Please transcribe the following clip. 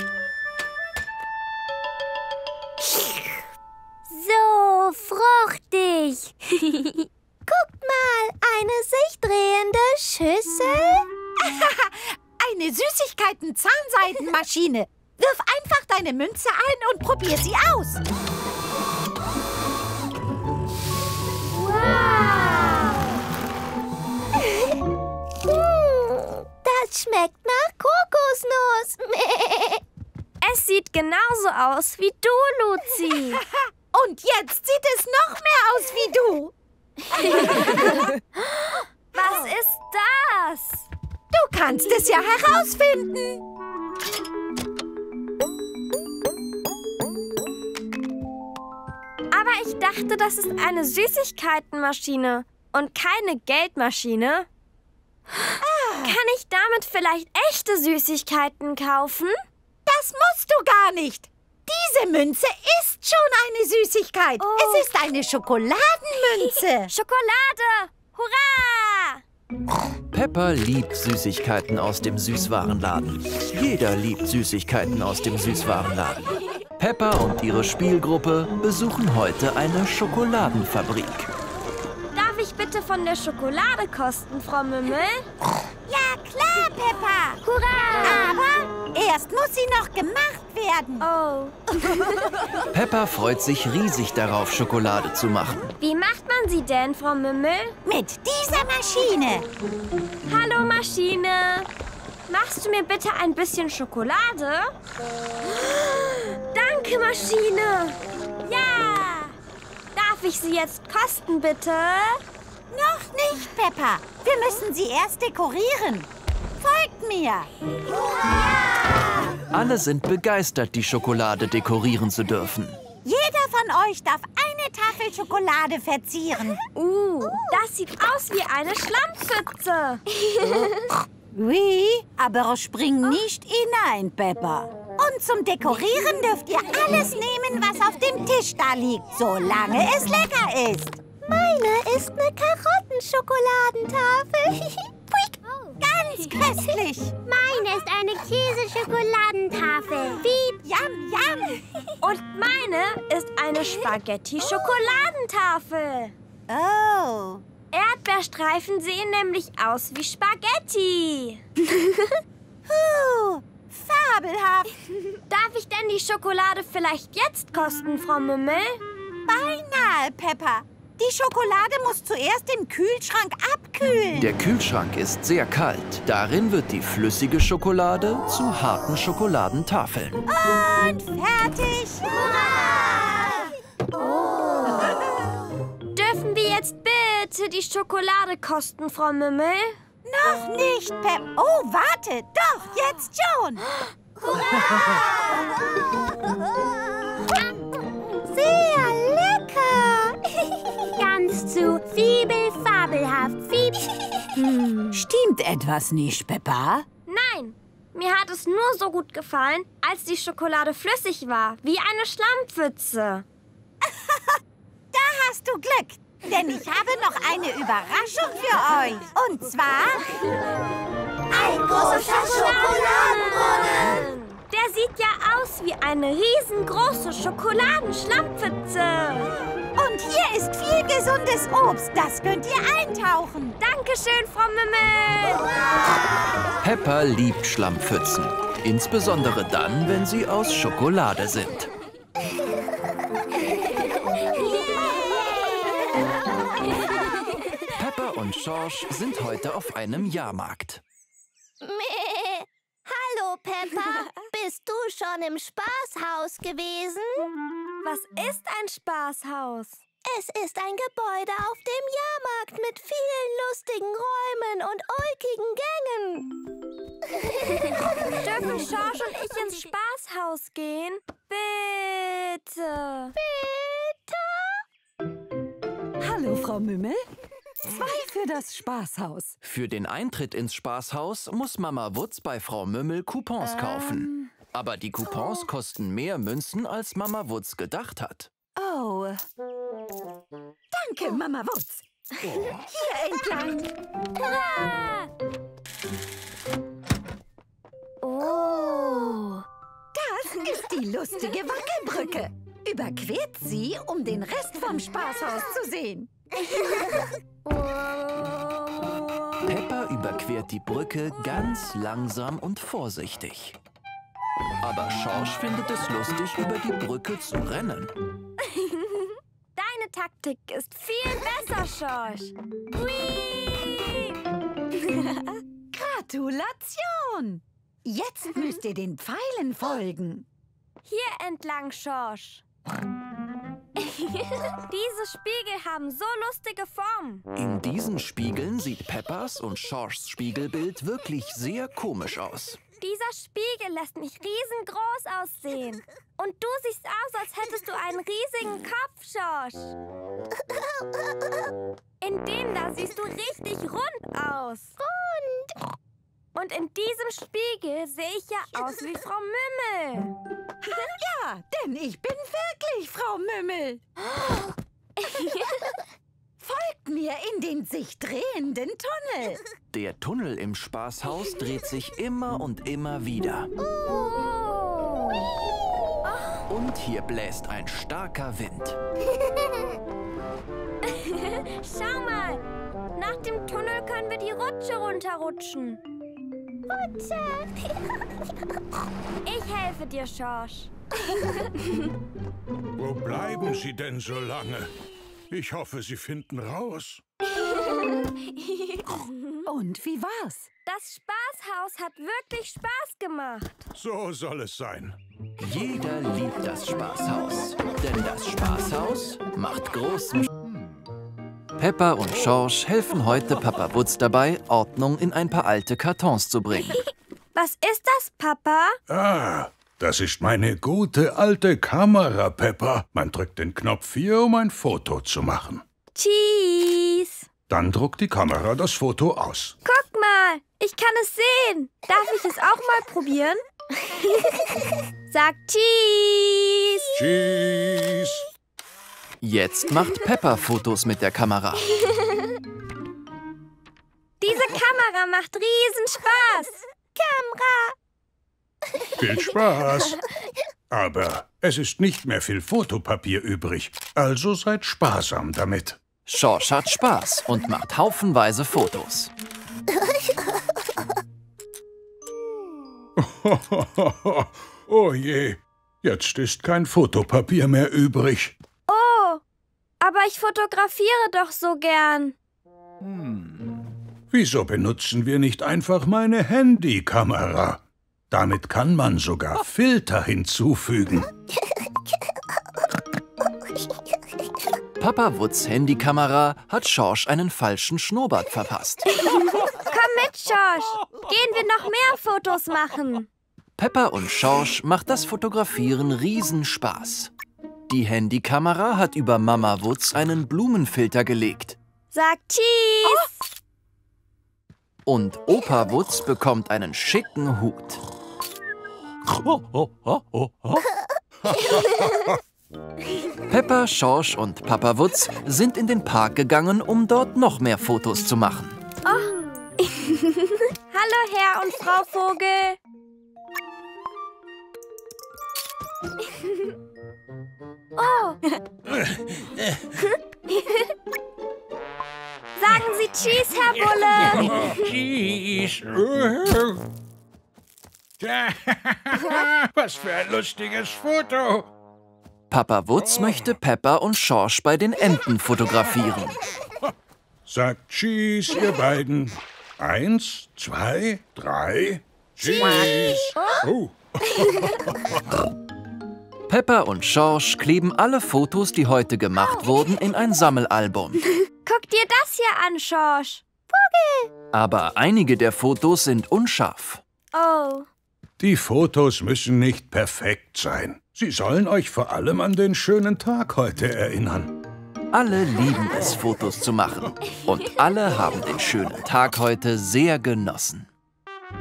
So fruchtig. Guckt mal, eine sich drehende Schüssel. Eine Süßigkeiten-Zahnseitenmaschine. Wirf einfach deine Münze ein und probier sie aus. Hm, das schmeckt nach Kokosnuss. Es sieht genauso aus wie du, Luzi. Und jetzt sieht es noch mehr aus wie du. Was ist das? Du kannst es ja herausfinden. Ich dachte, das ist eine Süßigkeitenmaschine und keine Geldmaschine. Kann ich damit vielleicht echte Süßigkeiten kaufen? Das musst du gar nicht. Diese Münze ist schon eine Süßigkeit. Oh. Es ist eine Schokoladenmünze. Schokolade! Hurra! Peppa liebt Süßigkeiten aus dem Süßwarenladen. Jeder liebt Süßigkeiten aus dem Süßwarenladen. Peppa und ihre Spielgruppe besuchen heute eine Schokoladenfabrik. Darf ich bitte von der Schokolade kosten, Frau Mümmel? Ja, klar, Peppa. Hurra! Aber erst muss sie noch gemacht werden. Oh, Peppa freut sich riesig darauf, Schokolade zu machen. wie macht man sie denn, Frau Mümmel? Mit dieser Maschine. Hallo Maschine. Machst du mir bitte ein bisschen Schokolade? Danke, Maschine. Ja. Darf ich sie jetzt kosten, bitte? Noch nicht, Peppa. Wir müssen sie erst dekorieren. Folgt mir. Alle sind begeistert, die Schokolade dekorieren zu dürfen. Jeder von euch darf eine Tafel Schokolade verzieren. Uh, das sieht aus wie eine Schlammpfütze. Wie? Aber spring nicht hinein, Peppa. Und zum Dekorieren dürft ihr alles nehmen, was auf dem Tisch da liegt, solange es lecker ist. Meine ist eine Karottenschekoladentafel. Ganz köstlich. Meine ist eine Käseschokoladentafel. Piep, yam, yam. Und meine ist eine Spaghetti-Schokoladentafel. Oh. Erdbeerstreifen sehen nämlich aus wie Spaghetti. Puh, fabelhaft. Darf ich denn die Schokolade vielleicht jetzt kosten, Frau Mümmel? Beinahe, Peppa. Die Schokolade muss zuerst im Kühlschrank abkühlen. Der Kühlschrank ist sehr kalt. Darin wird die flüssige Schokolade zu harten Schokoladentafeln. Und fertig. Dürfen wir jetzt bitte die Schokolade kosten, Frau Mümmel? Noch nicht, Pep. Oh, warte. Doch, jetzt schon. Sehr lecker. Ganz zu fiebelfabelhaft. Fieb. Stimmt etwas nicht, Peppa? Nein, mir hat es nur so gut gefallen, als die Schokolade flüssig war, wie eine Schlammpfütze. Da hast du Glück. Denn ich habe noch eine Überraschung für euch. Und zwar Ein großer Schokoladenbrunnen. Der sieht ja aus wie eine riesengroße Schokoladenschlammpfütze. Und hier ist viel gesundes Obst. Das könnt ihr eintauchen. Dankeschön, Frau Mümmel. Peppa liebt Schlammpfützen. Insbesondere dann, wenn sie aus Schokolade sind. Peppa und Schorsch sind heute auf einem Jahrmarkt. Meh. Hallo, Peppa. Bist du schon im Spaßhaus gewesen? Was ist ein Spaßhaus? Es ist ein Gebäude auf dem Jahrmarkt mit vielen lustigen Räumen und ulkigen Gängen. Dürfen Schorsch und ich ins Spaßhaus gehen? Bitte. Hallo, Frau Mümmel. Zwei für das Spaßhaus. Für den Eintritt ins Spaßhaus muss Mama Wutz bei Frau Mümmel Coupons kaufen. Aber die Coupons kosten mehr Münzen, als Mama Wutz gedacht hat. Oh. Danke, Mama Wutz. Hier entlang. Oh. Das ist die lustige Wackelbrücke. Überquert sie, um den Rest vom Spaßhaus zu sehen. Peppa überquert die Brücke ganz langsam und vorsichtig. Aber Schorsch findet es lustig, über die Brücke zu rennen. Deine Taktik ist viel besser, Schorsch. Hui! Gratulation! Jetzt müsst ihr den Pfeilen folgen. Hier entlang, Schorsch. Diese Spiegel haben so lustige Formen. In diesen Spiegeln sieht Peppas und Schorschs Spiegelbild wirklich sehr komisch aus. Dieser Spiegel lässt mich riesengroß aussehen. Und du siehst aus, als hättest du einen riesigen Kopf, Schorsch. In dem da siehst du richtig rund aus. Rund. Und in diesem Spiegel sehe ich ja aus wie Frau Mümmel. Ja, denn ich bin wirklich Frau Mümmel. Folgt mir in den sich drehenden Tunnel. Der Tunnel im Spaßhaus dreht sich immer und immer wieder. Oh. Und hier bläst ein starker Wind. Schau mal. Nach dem Tunnel können wir die Rutsche runterrutschen. Rutsche. Ich helfe dir, Schorsch. Wo bleiben Sie denn so lange? Ich hoffe, Sie finden raus. Und wie war's? Das Spaßhaus hat wirklich Spaß gemacht. So soll es sein. Jeder liebt das Spaßhaus. Denn das Spaßhaus macht großen. Peppa und Schorsch helfen heute Papa Wutz dabei, Ordnung in ein paar alte Kartons zu bringen. Was ist das, Papa? Ah, das ist meine gute alte Kamera, Pepper. Man drückt den Knopf hier, um ein Foto zu machen. Cheese. Dann druckt die Kamera das Foto aus. Guck mal, ich kann es sehen. Darf ich es auch mal probieren? Sag Cheese. Tschüss. Jetzt macht Peppa Fotos mit der Kamera. Diese Kamera macht riesen Spaß. Kamera. Viel Spaß. Aber es ist nicht mehr viel Fotopapier übrig. Also seid sparsam damit. Schorsch hat Spaß und macht haufenweise Fotos. oh je, jetzt ist kein Fotopapier mehr übrig. Aber ich fotografiere doch so gern. Wieso benutzen wir nicht einfach meine Handykamera? Damit kann man sogar Filter hinzufügen. Papa Wutz Handykamera hat Schorsch einen falschen Schnurrbart verpasst. Komm mit, Schorsch. Gehen wir noch mehr Fotos machen. Peppa und Schorsch macht das Fotografieren Riesenspaß. Die Handykamera hat über Mama Wutz einen Blumenfilter gelegt. Sag Cheese. Und Opa Wutz bekommt einen schicken Hut. Peppa, Schorsch und Papa Wutz sind in den Park gegangen, um dort noch mehr Fotos zu machen. Hallo, Herr und Frau Vogel. Oh. Sagen Sie Cheese, Herr Bulle. Cheese. Was für ein lustiges Foto. Papa Wutz möchte Peppa und Schorsch bei den Enten fotografieren. Sagt Cheese, ihr beiden. Eins, zwei, drei. Cheese! Oh, Peppa und Schorsch kleben alle Fotos, die heute gemacht wurden, in ein Sammelalbum. Guck dir das hier an, Schorsch. Aber einige der Fotos sind unscharf. Oh. die Fotos müssen nicht perfekt sein. Sie sollen euch vor allem an den schönen Tag heute erinnern. Alle lieben es, Fotos zu machen. Und alle haben den schönen Tag heute sehr genossen.